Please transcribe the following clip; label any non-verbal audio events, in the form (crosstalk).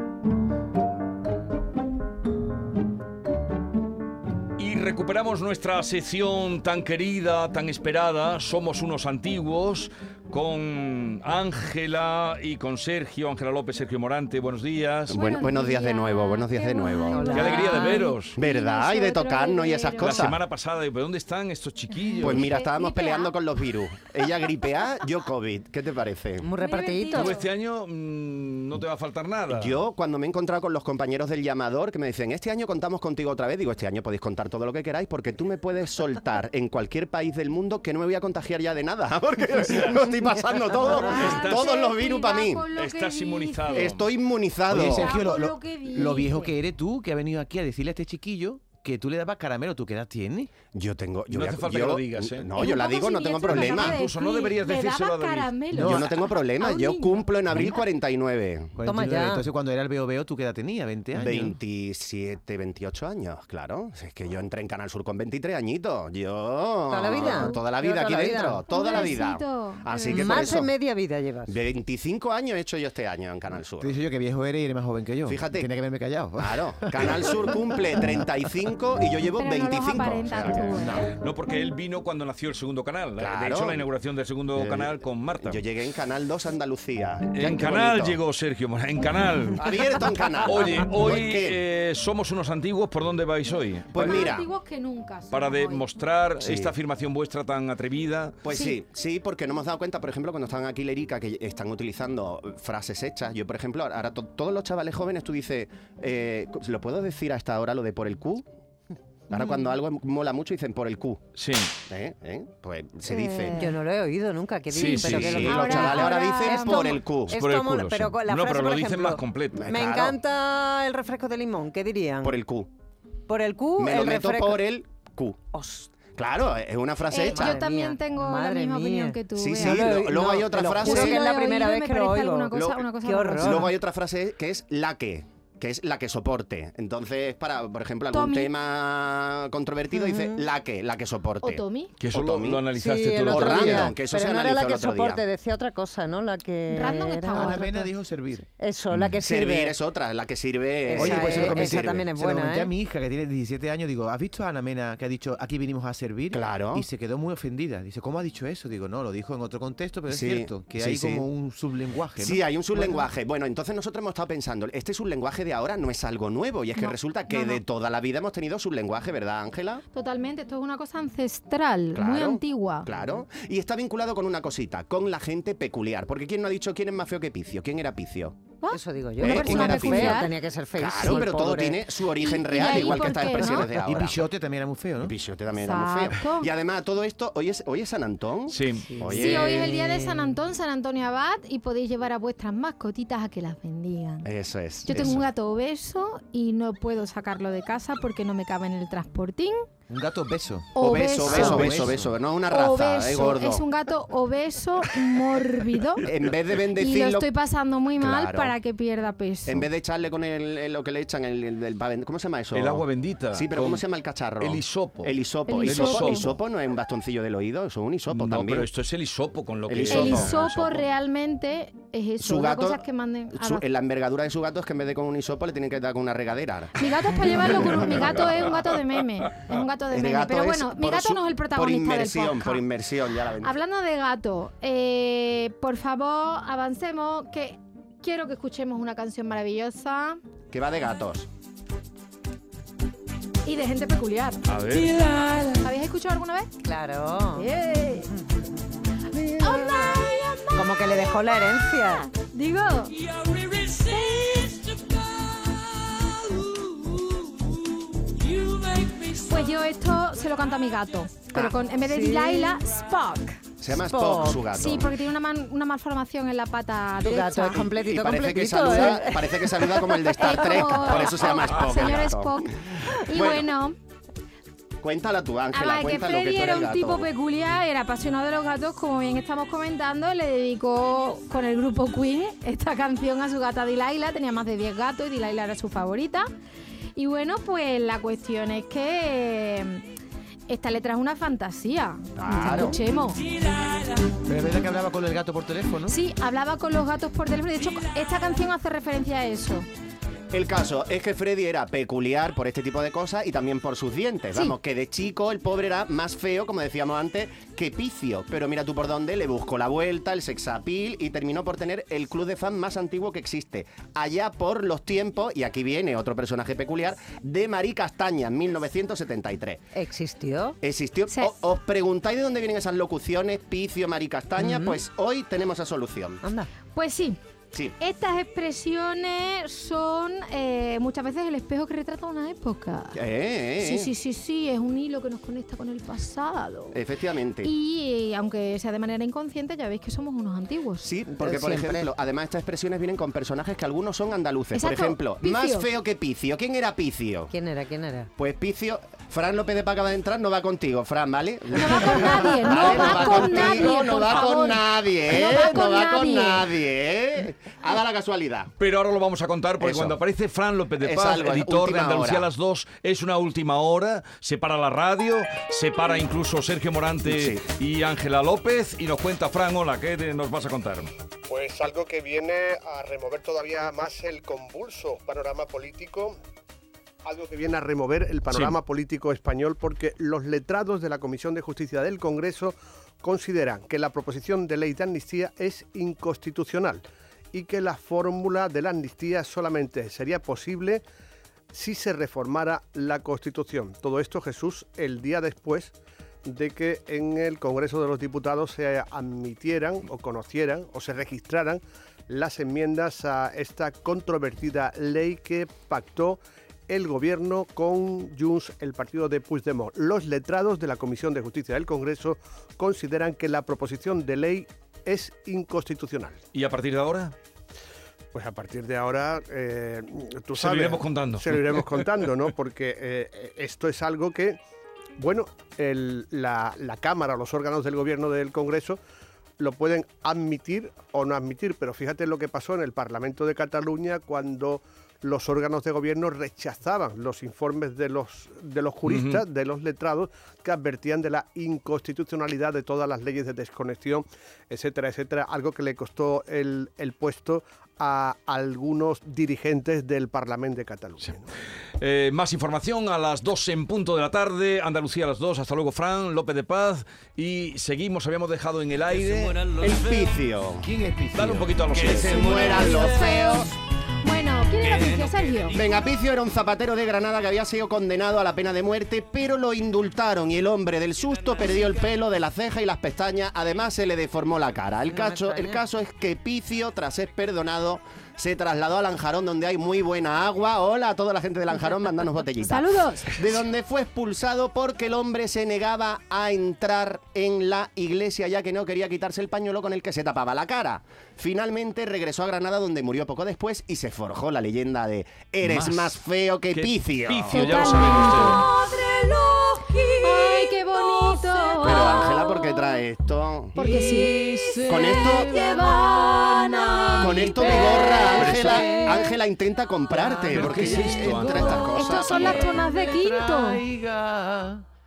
Y recuperamos nuestra sección tan querida, tan esperada, Somos unos antiguos, con Ángela y con Sergio, Ángela López, Sergio Morante, buenos días. Buen- buenos, días, de nuevo, buenos días de nuevo. Hola. Qué alegría de veros. ¿Verdad? Y de nosotros tocarnos y de esas veros. La cosas. semana pasada, digo, ¿pero ¿dónde están estos chiquillos? Pues mira, Eh, estábamos gripe A. peleando con los virus. Ella gripe A, yo COVID. ¿Qué te parece? Muy repartidito. Tú este año mm, no te va a faltar nada. Yo cuando me he encontrado con los compañeros del llamador que me dicen, este año contamos contigo otra vez, digo, este año podéis contar todo lo que queráis porque tú me puedes soltar en cualquier país del mundo que no me voy a contagiar ya de nada, (laughs) porque lo estoy pasando todo, Estás- todos los virus para mí. Estás inmunizado. Estoy inmunizado. Oye, Cuidado Sergio, lo, con lo lo- que lo viejo dices. que eres tú, que ha venido aquí a decirle a este chiquillo que tú le dabas caramelo. ¿Tú qué edad tienes? Yo tengo... Yo No voy a- hace falta yo- que lo digas, ¿eh? No, yo la digo, no tengo problema. Incluso no deberías decírselo a David. Yo no tengo problema, yo cumplo en abril Venga. 49. Toma 49. ya. Entonces, cuando era el BOBO, ¿tú qué edad tenías? ¿20 años? 27, 28 años, claro. Si Es que yo entré en Canal Sur con 23 añitos. Yo. Toda la vida. Toda la Yo vida toda aquí la vida. dentro. Toda la vida. besito. Así que por Más de eso. media vida llevas. 25 años he hecho yo este año en Canal Sur. Te dice yo que viejo eres y eres más joven que yo. Fíjate. Tiene que haberme callado. Ah, Claro. Canal Sur cumple 35 y yo llevo Pero no los 25. aparentas que- tú, ¿eh? No, porque él vino cuando nació el segundo canal. De Claro. hecho, la inauguración del segundo canal con Marta. Yo llegué en Canal 2 Andalucía. en canal llegó Sergio Morante, en canal. Abierto en Canal. Oye, ¿Por hoy qué? eh, somos unos antiguos, ¿por dónde vais hoy? pues Más mira. antiguos que nunca. somos Para hoy. demostrar Sí. esta afirmación vuestra tan atrevida. Pues sí. sí, porque no hemos dado cuenta, por ejemplo, cuando están aquí Lerica, que están utilizando frases hechas. Yo, por ejemplo, ahora to- todos los chavales jóvenes, tú dices, eh, ¿lo puedo decir hasta ahora lo de por el Q? Ahora cuando algo mola mucho dicen por el Q. Sí. ¿Eh? ¿Eh? Pues se Eh, dice. Yo no lo he oído nunca. Que Sí, sí, sí, pero que Sí, sí. lo los Ahora- chavales ahora ahora dicen es por como- el Q. Es por el como- culo, pero sí. con la no, frase, pero lo por dicen ejemplo, más completo. Me Claro. encanta el refresco de limón. ¿Qué dirían? Por el Q. Por el Q, Me el lo meto refresco. por el Q. Os- Claro, es una frase Eh, hecha. yo Madre también mía, tengo la madre misma mía. opinión que tú. Sí, Bea. sí, No lo he lo- oído, luego hay otra te lo frase- juro Yo sí que es lo la he primera oído y vez me que lo parece oigo. alguna cosa- Lo- una cosa qué horror. horrorosa. Luego hay otra frase que es la que, que es la que soporte. Entonces, para, por ejemplo, algún Tommy. tema controvertido, dice Ujú. la que, la que soporte. ¿O Tommy? Que eso O lo, Tommy. lo analizaste tú. el el otro otro día. random, que eso pero se no era la analizó el que otro día. soporte, decía otra cosa, ¿no? La que Random era- estaba. (laughs) Ana Mena dijo servir. Eso, la que sirve. Servir es otra, la que sirve. Esa Oye, pues es- lo que me esa sirve. también es Se lo buena, comenté ¿eh? a mi hija que tiene 17 años. Digo, ¿has visto a Ana Mena que ha dicho aquí vinimos a servir? Claro. Y se quedó muy ofendida. Dice, ¿cómo ha dicho eso? Digo, no, lo dijo en otro contexto, pero Sí, es cierto que sí, hay sí. como un sublenguaje. ¿no? Sí, hay un sublenguaje. Bueno, entonces nosotros hemos estado pensando, este sublenguaje de ahora no es algo nuevo y es que No, resulta que no, no. de toda la vida hemos tenido sublenguaje, ¿verdad, Ángela? Totalmente, esto es una cosa ancestral, muy Claro, antigua. Claro. Y está vinculado con una cosita, con la gente peculiar. Porque ¿quién no ha dicho quién es más feo que Picio? ¿Quién era Picio? Eso digo Eh, yo. Una Una persona persona fea, peculiar. tenía que ser fea. Claro, pero todo tiene su origen Y- y real, ahí igual que por estas qué, expresiones ¿no? de Y ahora. Pichote también era muy feo, ¿no? Y Pichote también era muy feo. Exacto. Y además, todo esto, hoy es, hoy es San Antón. Sí. Oye. Sí, hoy es el día de San Antón, San Antonio Abad, y podéis llevar a vuestras mascotitas a que las bendigan. Eso es. Yo tengo Eh, eso. un gato obeso y no puedo sacarlo de casa porque no me cabe en el transportín. Un gato beso. Obeso, obeso, obeso, Ah, obeso. obeso. No, una raza, eh, Obeso. gordo. Es un gato obeso, (laughs) mórbido. En vez de y lo bendecirlo, estoy pasando muy mal Claro. para que pierda peso. en vez de echarle con el, el- lo que le echan, el, el- el pa- ¿cómo se llama eso? El agua bendita. Sí, pero Con- ¿cómo se llama el cacharro? El hisopo. El hisopo. El El hisopo, hisopo. hisopo no es un bastoncillo del oído, eso es un hisopo no, también. pero esto es el hisopo con lo El que hisopo. el no, hisopo realmente es eso. Su una gato- cosa es que manden a Su- la- en la envergadura de su gato es que en vez de con un hisopo le tienen que dar con una regadera. Mi gato es para llevarlo con un... Mi gato es un gato de meme. Es un gato de El meme. gato pero es bueno, mi por gato su- no es el Por protagonista del inmersión, podcast. por inmersión, ya la ven- Hablando de gato, eh, por favor, avancemos que quiero que escuchemos una canción maravillosa Que va de gatos. y de gente peculiar. A ver. ¿La habéis escuchado alguna vez? Claro. Yeah. Oh, my, oh, Como que le dejó la herencia. my. Digo, pues yo esto se lo canto a mi gato. Ah, Pero con, en vez de Sí. Delilah, Spock. Se llama Spock. Spock, su gato. Sí, porque tiene una, man- una malformación en la pata Tu derecha. gato es Y completito, parece que, completito. saluda, ¿eh? parece que saluda como el de Star Es Trek, como por eso se llama Spock, Spock. el Señor gato. Spock. (laughs) Y Bueno, bueno Cuéntala tú, Ángela, Además de Ah, que cuéntalo que Freddy tú eres era el un gato. tipo peculiar, era apasionado de los gatos, como bien estamos comentando, le dedicó con el grupo Queen esta canción a su gata Dilaila, tenía más de 10 gatos y Dilaila era su favorita. Y bueno, pues la cuestión es que eh, Esta letra es una fantasía. Claro. Escuchemos. Pero es verdad que hablaba con el gato por teléfono. Sí, hablaba con los gatos por teléfono. De hecho, esta canción hace referencia a eso. El caso es que Freddy era peculiar por este tipo de cosas y también por sus dientes. Sí. Vamos, que de chico el pobre era más feo, como decíamos antes, que Picio. Pero mira tú por dónde le buscó la vuelta, el sexapil y terminó por tener el club de fans más antiguo que existe. Allá por los tiempos, y aquí viene otro personaje peculiar, de Marí Castaña, en 1973. ¿Existió? Existió. Sí. O- ¿Os preguntáis de dónde vienen esas locuciones, Picio, Marí Castaña? Pues hoy tenemos esa solución. Anda. Pues sí, Sí. estas expresiones son eh, muchas veces el espejo que retrata una época. Eh, eh, Sí, eh. sí, sí, sí, es un hilo que nos conecta con el pasado. Este. Efectivamente. Y eh, aunque sea de manera inconsciente, ya veis que somos unos antiguos. Sí, porque por siempre. ejemplo, además estas expresiones vienen con personajes que algunos son andaluces. Por Exacto, ejemplo, Picio. más feo que Picio. ¿Quién era Picio? ¿Quién era? ¿Quién era? Pues Picio, Fran López de Paca acaba de entrar, no va contigo, Fran, ¿vale? No va con nadie, no Vale, va con contigo, nadie, no por va favor. con nadie, No ¿eh? va con No va con nadie. nadie, ¿eh? Haga la casualidad. Pero ahora lo vamos a contar porque Eso. cuando aparece Fran López de Es Paz, algo, es editor de última Andalucía a hora. las 2, es una última hora, se para la radio, se para incluso Sergio Morante y Ángela López y nos cuenta Fran, hola, ¿qué te- nos vas a contar? Pues algo que viene a remover todavía más el convulso panorama político. Algo que viene a remover el panorama político español porque los letrados de la Comisión de Justicia del Congreso consideran que la proposición de ley de amnistía es inconstitucional y que la fórmula de la amnistía solamente sería posible si se reformara la Constitución. Todo esto, Jesús, el día después de que en el Congreso de los Diputados se admitieran o conocieran o se registraran las enmiendas a esta controvertida ley que pactó el gobierno con Junts, el partido de Puigdemont. Los letrados de la Comisión de Justicia del Congreso consideran que la proposición de ley es inconstitucional. ¿Y a partir de ahora? Pues a partir de ahora, eh, tú Se lo sabes. iremos contando. Se lo iremos contando, ¿no? Porque eh, esto es algo que, bueno, el- la, la Cámara, los órganos del gobierno del Congreso lo pueden admitir o no admitir, pero fíjate lo que pasó en el Parlamento de Cataluña cuando los órganos de gobierno rechazaban los informes de los, de los juristas, de los letrados, que advertían de la inconstitucionalidad de todas las leyes de desconexión, etcétera, etcétera, algo que le costó el, el puesto a algunos dirigentes del Parlamento de Cataluña. ¿no? Eh, más información a las 2 en punto de la tarde, Andalucía a las 2, hasta luego Fran, López de Paz y seguimos, habíamos dejado en el aire... El Picio. ¿Quién es Picio? Dale un poquito a los Que seres. se mueran los feos. Bueno, ¿quién era Picio, Sergio? Venga, Picio era un zapatero de Granada que había sido condenado a la pena de muerte, pero lo indultaron y el hombre del susto perdió el pelo de la ceja y las pestañas, además se le deformó la cara. El, No me cacho, el extraña. caso es que Picio, tras ser perdonado, se trasladó a Lanjarón donde hay muy buena agua. Hola a toda la gente de Lanjarón, mandanos botellitas. Saludos. De donde fue expulsado porque el hombre se negaba a entrar en la iglesia ya que no quería quitarse el pañuelo con el que se tapaba la cara. Finalmente regresó a Granada donde murió poco después y se forjó la leyenda de Eres Más más, feo que, que Picio. Picio, ya lo Totalmente. saben ustedes. ¡Ay, qué bonito! Pero Ángela, ¿por qué trae esto? Porque sí. Con esto, con esto me borra Ángela. Ángela intenta comprarte. ¿Pero porque qué es ella esto, entra Ángela? estas cosas. Estas son las tonas de quinto. Traiga.